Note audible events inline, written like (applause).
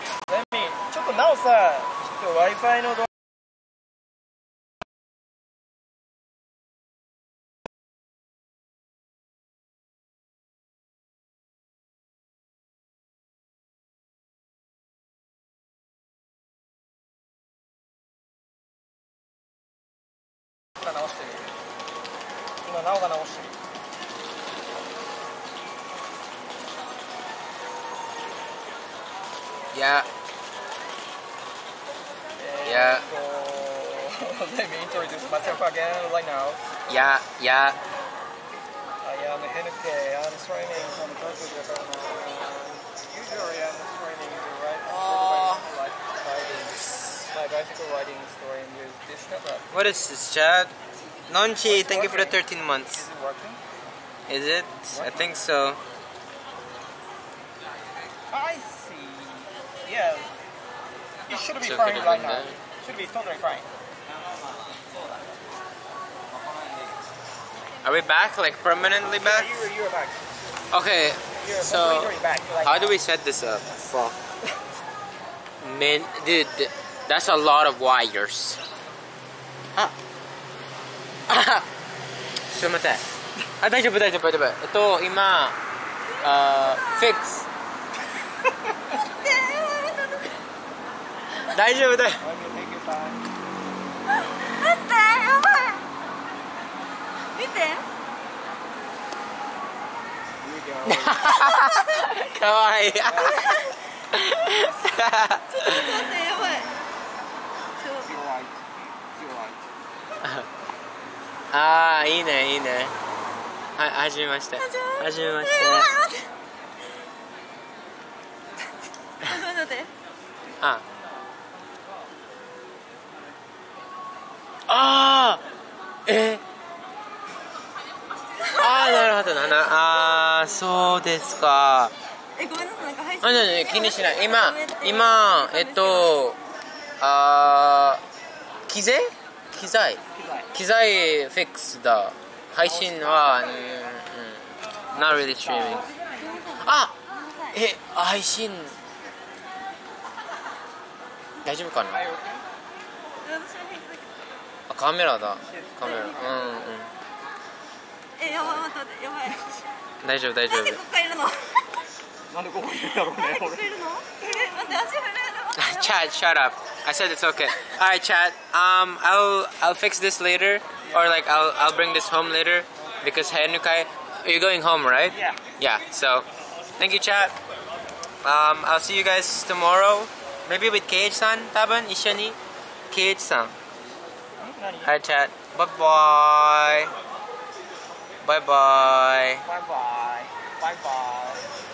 なおさちょっと w i f i の動画。今直してる。今なおが直してる。Yeah. えー Yeah. っと (laughs) Let me introduce myself again right now Yeah. Yeah. I am Henke I'm training from Tokyo Japan usually I'm training to ride Oh. my bicycle riding is going with this tablet What is this, Chad? Nonchi, thank you for the 13 months. is it working? Is it? I think so. I see yeah you should be fine right now. Should be totally fine. Are we back? Like permanently back? Yeah, you're, you're back. Okay, you're so back. Like how do we set this up? Fuck. Man, dude, that's a lot of wires. Ah. Ah. (laughs) ちょっと待って。あ、大丈夫、大丈夫、大丈夫。えっと、今、あ、fix。大丈夫だよ。待ってやばい。見て。かわいい。ちょっと待ってやばい。ああいいねいいね。は初めまして。初めまして。あそうですか。えごめんなさいなんか配信あ、じゃあ気にしない。今、今、えっと、あー、機材？機材機材フィックスだ。配信は、うん、うん。not really streaming。あえ、配信。大丈夫かな？あ、カメラだ。カメラ。うんうん。えやばい待ってやばい大丈夫大丈夫。なんでここいるの？(laughs) Chad shut up. I said it's okay. Alright Chad um I'll I'll fix this later or like I'll I'll bring this home later because hey, Nukai, you're going home right? Yeah. Yeah so thank you Chad. Um I'll see you guys tomorrow. Maybe with Cage-san 多分一緒に Cage-san Hi Chad. Bye bye Bye bye. Bye bye. Bye bye.